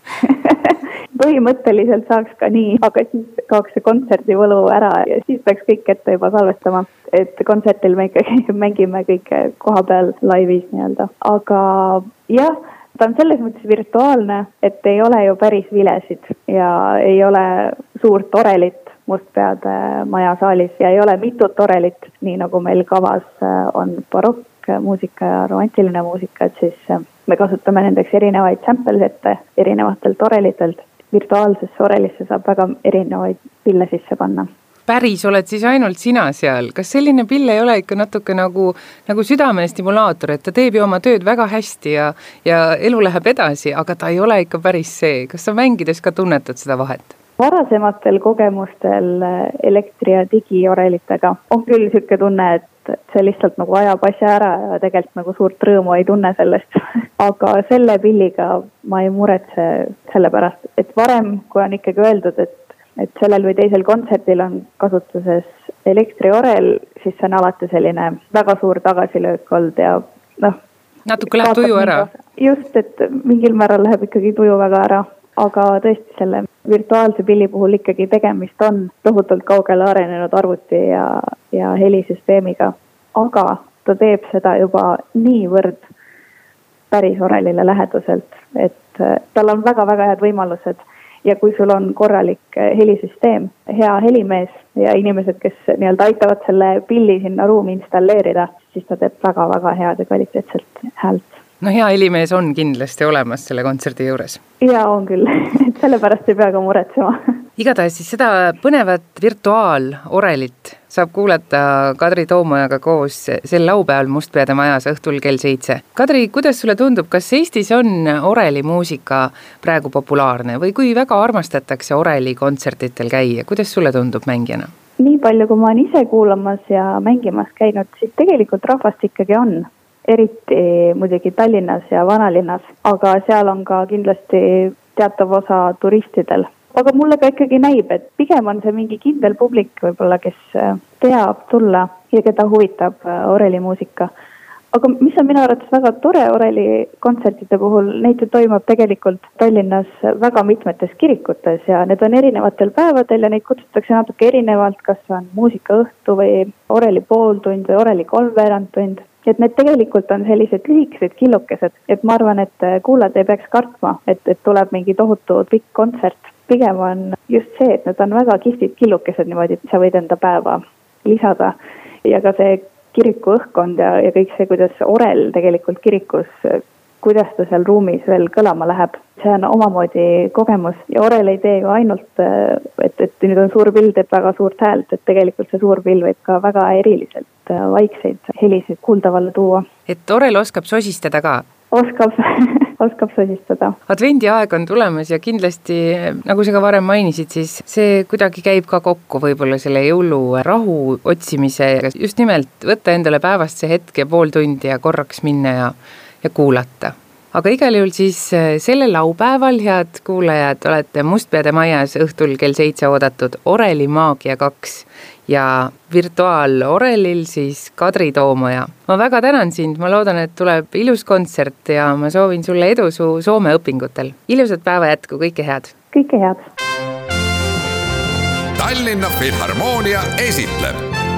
Põhimõtteliselt saaks ka nii, aga siis kaoks see kontserdivõlu ära ja siis peaks kõik ette juba salvestama. et kontserdil me ikkagi mängime kõike koha peal laivis nii-öelda, aga jah, ta on selles mõttes virtuaalne, et ei ole ju päris vilesid ja ei ole suurt orelit Mustpeade maja saalis ja ei ole mitut orelit, nii nagu meil kavas on barokkmuusika ja romantiline muusika, et siis me kasutame nendeks erinevaid sample sette erinevatelt orelitelt virtuaalsesse orelisse saab väga erinevaid pille sisse panna päris oled siis ainult sina seal, kas selline pill ei ole ikka natuke nagu, nagu südamestimulaator, et ta teeb ju oma tööd väga hästi ja, ja elu läheb edasi, aga ta ei ole ikka päris see, kas sa mängides ka tunnetad seda vahet? varasematel kogemustel elektri- ja digiorelitega on küll niisugune tunne, et see lihtsalt nagu ajab asja ära ja tegelikult nagu suurt rõõmu ei tunne sellest. Aga selle pilliga ma ei muretse selle pärast, et varem, kui on ikkagi öeldud, et, et sellel või teisel kontserdil on kasutuses elektriorel, siis see on alati selline väga suur tagasilöök olnud ja noh. natuke läheb tuju ära. just, et mingil määral läheb ikkagi tuju väga ära, aga tõesti selle virtuaalse pilli puhul ikkagi tegemist on tohutult kaugele arenenud arvuti ja, ja helisüsteemiga, aga ta teeb seda juba niivõrd päris orelile läheduselt, et äh, tal on väga-väga head võimalused ja kui sul on korralik äh, helisüsteem, hea helimees ja inimesed, kes nii-öelda aitavad selle pilli sinna ruumi installeerida, siis ta teeb väga-väga head ja kvaliteetset häält. No hea helimees on kindlasti olemas selle kontserdi juures. jaa, on küll. Et sellepärast ei pea ka muretsema igatahes siis seda põnevat virtuaalorelit saab kuulata Kadri Toomajaga koos sel laupäeval Mustpeade majas õhtul kell seitse. Kadri, kuidas sulle tundub, kas Eestis on orelimuusika praegu populaarne või kui väga armastatakse orelikontserditel käia, kuidas sulle tundub mängijana? nii palju, kui ma olen ise kuulamas ja mängimas käinud, siis tegelikult rahvast ikkagi on eriti muidugi Tallinnas ja vanalinnas, aga seal on ka kindlasti teatav osa turistidel. Aga mulle ka ikkagi näib, et pigem on see mingi kindel publik võib-olla, kes äh, teab tulla ja keda huvitab äh, orelimuusika. aga mis on minu arvates väga tore oreli kontsertide puhul, neid ju toimub tegelikult Tallinnas väga mitmetes kirikutes ja need on erinevatel päevadel ja neid kutsutakse natuke erinevalt, kas on muusikaõhtu või oreli pooltund või oreli kolmveerandtund et need tegelikult on sellised lühikesed killukesed, et ma arvan, et äh, kuulajad ei peaks kartma, et, et tuleb mingi tohutu pikk kontsert. Pigem on just see, et need on väga kihvtid killukesed niimoodi, et sa võid enda päeva lisada ja ka see kiriku õhkkond ja, ja kõik see, kuidas orel tegelikult kirikus kuidas ta seal ruumis veel kõlama läheb. see on omamoodi kogemus ja Orel ei tee ju ainult, et, et nüüd on suur pill, teeb väga suurt häält, et tegelikult see suur pill võib ka väga eriliselt vaikseid helisid kuuldavale tuua. et Orel oskab sosistada ka? Oskab oskab sosistada. advendiaeg on tulemas ja kindlasti, nagu sa ka varem mainisid, siis see kuidagi käib ka kokku võib-olla selle jõulurahu otsimisega, just nimelt võtta endale päevast see hetk ja pool tundi ja korraks minna ja ja kuulata. aga igal juhul siis äh, sellel laupäeval, head kuulajad, olete Mustpeade majas õhtul kell seitse oodatud Oreli maagia kaks ja virtuaalorelil siis Kadri Toomaja. ma väga tänan sind, ma loodan, et tuleb ilus kontsert ja ma soovin sulle edu su Soome õpingutel. ilusat päeva jätku, kõike head! kõike head! Tallinna Filharmoonia esitleb